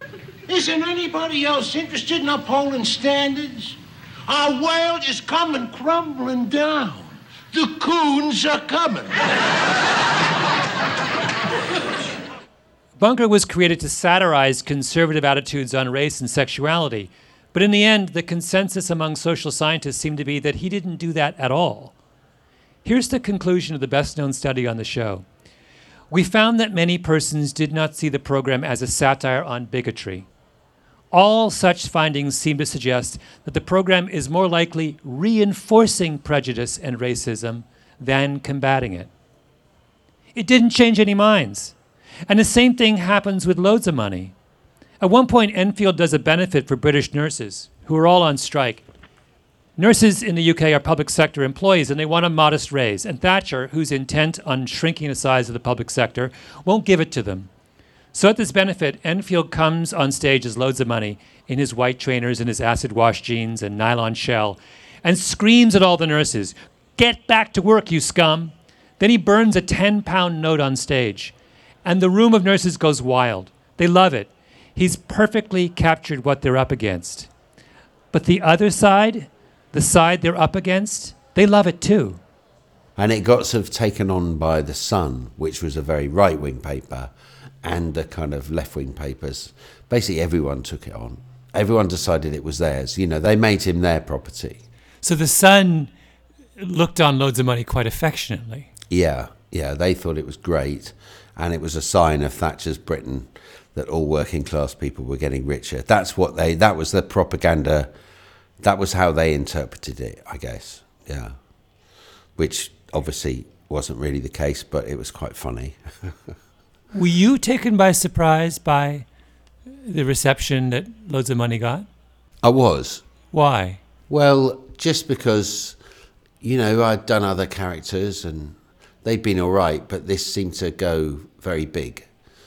Isn't anybody else interested in upholding standards? Our world is coming crumbling down. The coons are coming. Bunker was created to satirize conservative attitudes on race and sexuality, but in the end, the consensus among social scientists seemed to be that he didn't do that at all. Here's the conclusion of the best known study on the show. We found that many persons did not see the program as a satire on bigotry. All such findings seem to suggest that the program is more likely reinforcing prejudice and racism than combating it. It didn't change any minds. And the same thing happens with loads of money. At one point, Enfield does a benefit for British nurses who are all on strike. Nurses in the UK are public sector employees and they want a modest raise. And Thatcher, who's intent on shrinking the size of the public sector, won't give it to them. So at this benefit, Enfield comes on stage as loads of money in his white trainers and his acid wash jeans and nylon shell and screams at all the nurses, Get back to work, you scum! Then he burns a 10 pound note on stage, and the room of nurses goes wild. They love it. He's perfectly captured what they're up against. But the other side, the side they're up against, they love it too. And it got sort of taken on by The Sun, which was a very right wing paper, and the kind of left wing papers. Basically, everyone took it on. Everyone decided it was theirs. You know, they made him their property. So the Sun looked on Loadsamoney quite affectionately. Yeah, yeah, they thought it was great. And it was a sign of Thatcher's Britain that all working class people were getting richer. That's what they, that was the propaganda, that was how they interpreted it, I guess. Yeah. Which obviously wasn't really the case, but it was quite funny. Were you taken by surprise by the reception that Loadsamoney got? I was. Why? Well, just because, you know, I'd done other characters and they'd been all right, but this seemed to go very big.